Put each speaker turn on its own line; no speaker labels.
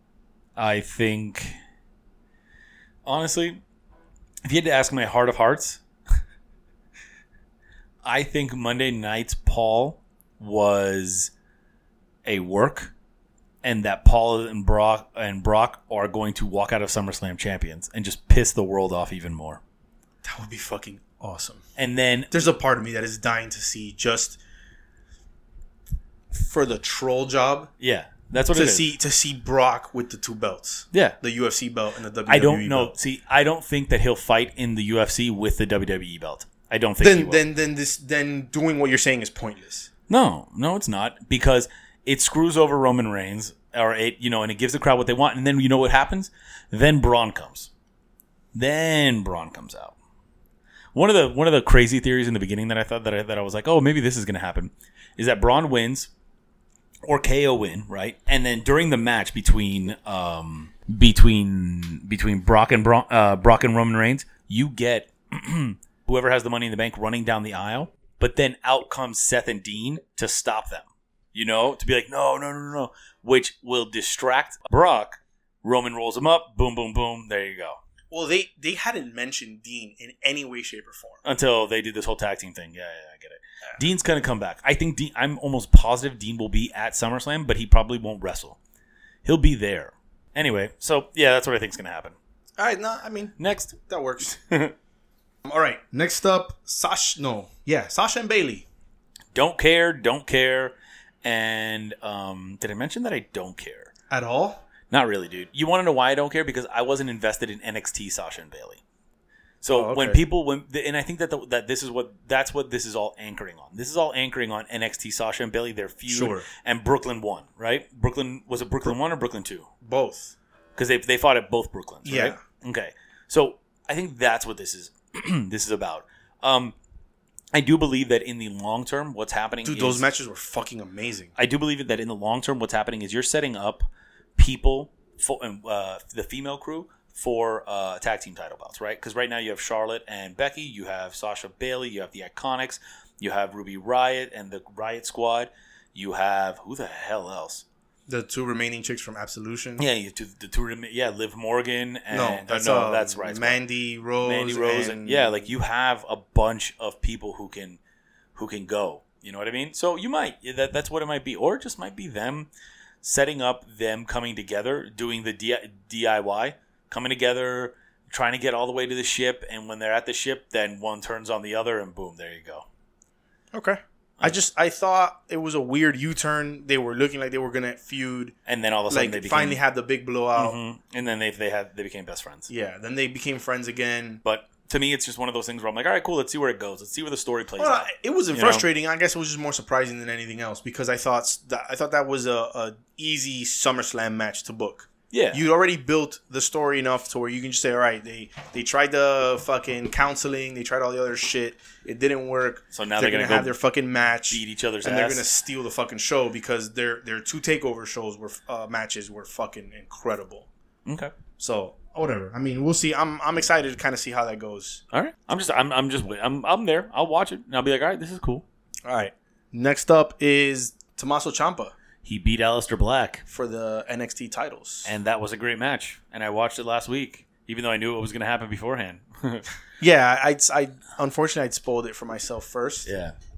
I think honestly, if you had to ask my heart of hearts, I think Monday night's Paul was a work and that Paul and Brock and Brock are going to walk out of SummerSlam champions and just piss the world off even more.
that would be fucking awesome.
And then
There's a part of me that is dying to see just for the troll job
Yeah, that's what it
to
is.
see to see Brock with the two belts,
yeah,
the UFC belt and the WWE.
I don't know.
E belt.
See, I don't think that he'll fight in the UFC with the WWE belt. I don't think. he
Then
will.
then then this then doing what you're saying is pointless.
No, no, it's not because it screws over Roman Reigns, or it you know, and it gives the crowd what they want, and then you know what happens? Then Braun comes, then Braun comes out. One of the one of the crazy theories in the beginning that I thought that I, that I was like, oh, maybe this is going to happen, is that Braun wins or KO win, right? And then during the match between um between between Brock and Braun, uh, Brock and Roman Reigns, you get whoever has the money in the bank running down the aisle, but then out comes Seth and Dean to stop them. You know, to be like, no, no, no, no, no, which will distract Brock. Roman rolls him up, boom, boom, boom. There you go.
Well, they they hadn't mentioned Dean in any way, shape, or form.
Until they did this whole tag team thing. Yeah, yeah, yeah, I get it. Dean's gonna come back. I think Dean. I'm almost positive Dean will be at SummerSlam, but he probably won't wrestle. He'll be there anyway. So yeah, that's what I think's gonna happen.
All right, no, I mean
Next,
that works. All right, next up, Sasha. No, yeah, Sasha and Bailey.
don't care, don't care, and um, did I mention that I don't care?
At all?
Not really, dude. You want to know why I don't care? Because I wasn't invested in NXT Sasha and Bailey. So
Oh, okay.
when people when and I think that the, that this is what that's what this is all anchoring on. This is all anchoring on NXT Sasha and Bailey, their feud,
Sure.
and Brooklyn one, right? Brooklyn was it Brooklyn one or Brooklyn two?
Both.
Because they they fought at both Brooklyns,
Yeah.
right? Okay, so I think that's what this is. this is about. Um, I do believe that in the long term, what's happening?
Dude,
is,
those matches were fucking amazing.
I do believe that in the long term, what's happening is you're setting up people for uh, the female crew for uh, tag team title belts, right? Because right now you have Charlotte and Becky, you have Sasha Bailey, you have the Iconics, you have Ruby Riot and the Riot Squad, you have who the hell else?
The two remaining chicks from Absolution.
Yeah, you two, the two, yeah, Liv Morgan and
No, that's
no,
uh,
that's right, Squad.
Mandy Rose.
Mandy Rose, and, yeah, like you have a bunch of people who can who can go. You know what I mean? So you might that that's what it might be, or it just might be them setting up them coming together, doing the D- DIY, coming together, trying to get all the way to the ship, and when they're at the ship, then one turns on the other, and boom, there you go.
Okay. I just I thought it was a weird U turn. They were looking like they were gonna feud.
And then all of a sudden
Like
they became,
finally had the big blowout.
Mhm. and then they they had they became best friends.
Yeah. Then they became friends again.
But to me, it's just one of those things where I'm like, all right, cool, let's see where it goes, let's see where the story plays
Well,
out.
it wasn't
You know?
frustrating. I guess it was just more surprising than anything else because I thought s- that, I thought that was a, a easy SummerSlam match to book.
Yeah,
You'd already built the story enough to where you can just say, all right, they they tried the fucking counseling, they tried all the other shit, it didn't work.
So now
they're
they're
gonna
gonna go
have their fucking match,
beat each other's
and
ass.
they're gonna steal the fucking show because their their two takeover shows were uh, matches were fucking incredible.
okay.
So whatever. I mean, we'll see. I'm I'm excited to kind of see how that goes.
All right. I'm just I'm I'm just I'm I'm there. I'll watch it and I'll be like, all right, this is cool.
All right. Next up is Tommaso Ciampa.
He beat Aleister Black,
for the NXT titles.
and that was a great match. And I watched it last week, even though I knew what was going to happen beforehand.
yeah, I, I unfortunately I'd spoiled it for myself first,
yeah,